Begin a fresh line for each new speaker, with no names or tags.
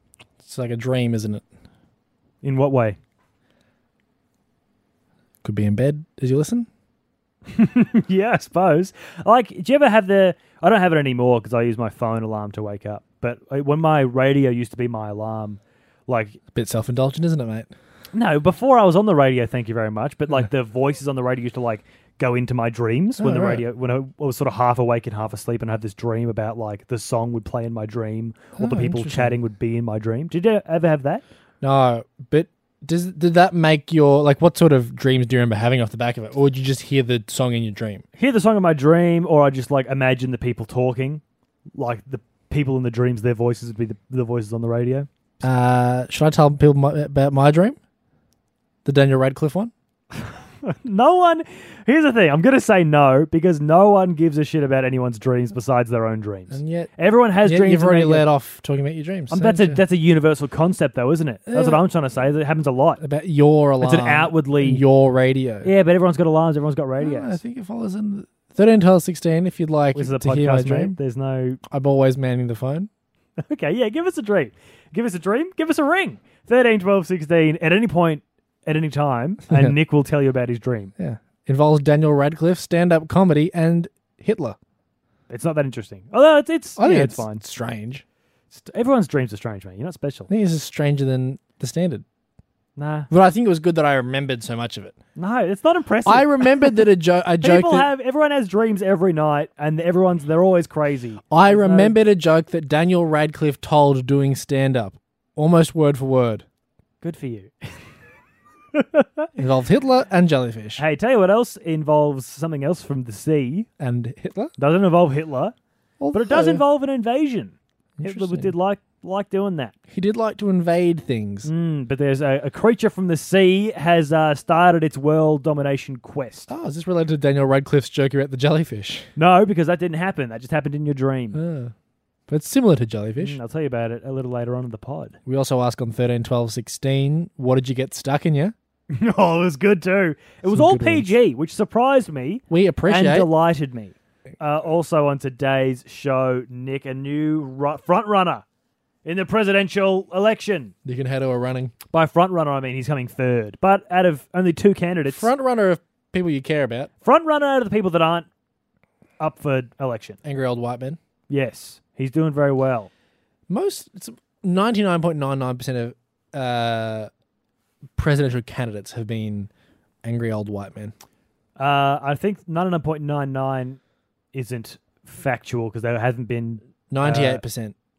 It's like a dream, isn't it?
In what way?
Could be in bed as you listen.
yeah, I suppose. Like, do you ever have the? I don't have it anymore because I use my phone alarm to wake up. But uh, when my radio used to be my alarm, like
A bit self indulgent, isn't it, mate?
no, before I was on the radio, thank you very much. But like the voices on the radio used to like go into my dreams when
Oh,
the
right.
radio when I was sort of half awake and half asleep, and I had this dream about like the song would play in my dream, or the
Oh,
people
interesting.
chatting would be in my dream. Did you ever have that?
No, but does did that make your like what sort of dreams do you remember having off the back of it, or did you just hear the song in your dream?
hear the song in my dream, or I just like imagine the people talking, like the people in the dreams, their voices would be the, the voices on the radio.
Uh, should I tell people my, about my dream, the Daniel Radcliffe one?
No one. Here's the thing. I'm gonna say no because no one gives a shit about anyone's dreams besides their own dreams.
And yet,
Everyone has
yet
dreams.
you've
and
already
they-
let off talking about your dreams.
Um,
so
that's a
yeah.
that's a universal concept though, isn't it? That's what I'm trying to say. is It happens a lot.
about your alarm.
It's an outwardly-
your radio.
Yeah, but everyone's got alarms. Everyone's got
Oh, I
radios.
think it follows in the, thirteen, twelve, sixteen. If you'd like
This is a
to hear my
podcast,
dream,
mate. There's no.
I'm always manning the phone.
Okay, yeah. Give us a dream. Give us a dream. Give us a ring. 13, 12, 16, At any point, at any time, and Nick will tell you about his dream.
Yeah. Involves Daniel Radcliffe, stand up comedy, and Hitler.
It's not that interesting. Although it's it's,
I think
yeah,
it's
it's, fine.
Strange.
St- Everyone's dreams are strange, mate. You're not special.
I think this is stranger than the standard.
Nah,
But I think it was good that I remembered so much of it.
no, it's not impressive.
I remembered that a, jo- a joke.
People
that-
have everyone has dreams every night, and everyone's they're always crazy.
I remembered a joke that Daniel Radcliffe told doing stand up, almost word for word.
Good for you.
Involved Hitler and jellyfish.
Hey, tell you what else involves something else from the sea.
And Hitler?
Doesn't involve Hitler, but it does
Although
involve an invasion. Hitler
Interesting.
did like like doing that.
He did like to invade things.
Mm, but there's a, a creature from the sea has uh, started its world domination quest.
Oh, is this related to Daniel Radcliffe's joke about the jellyfish?
No, because that didn't happen. That just happened in your dream.
Uh, but it's similar to jellyfish.
Mm, I'll tell you about it a little later on in the pod.
We also ask on 13, 12, 16, what did you get stuck in you?
Oh, it was good too. It was
Some
all
good ones.
PG, which surprised me
We
and
appreciate
delighted me. Uh, also on today's show, Nick, a new ru- front runner in the presidential election.
you can head to a running
By front runner, I mean he's coming third, but out of only two candidates,
front runner of people you care about.
front runner out of the people that aren't up for election.
Angry old white men.
Yes, he's doing very well.
Most it's ninety nine point nine nine percent of uh, presidential candidates have been angry old white men.
Uh, I think ninety nine point nine nine isn't factual because there hasn't been
Ninety eight percent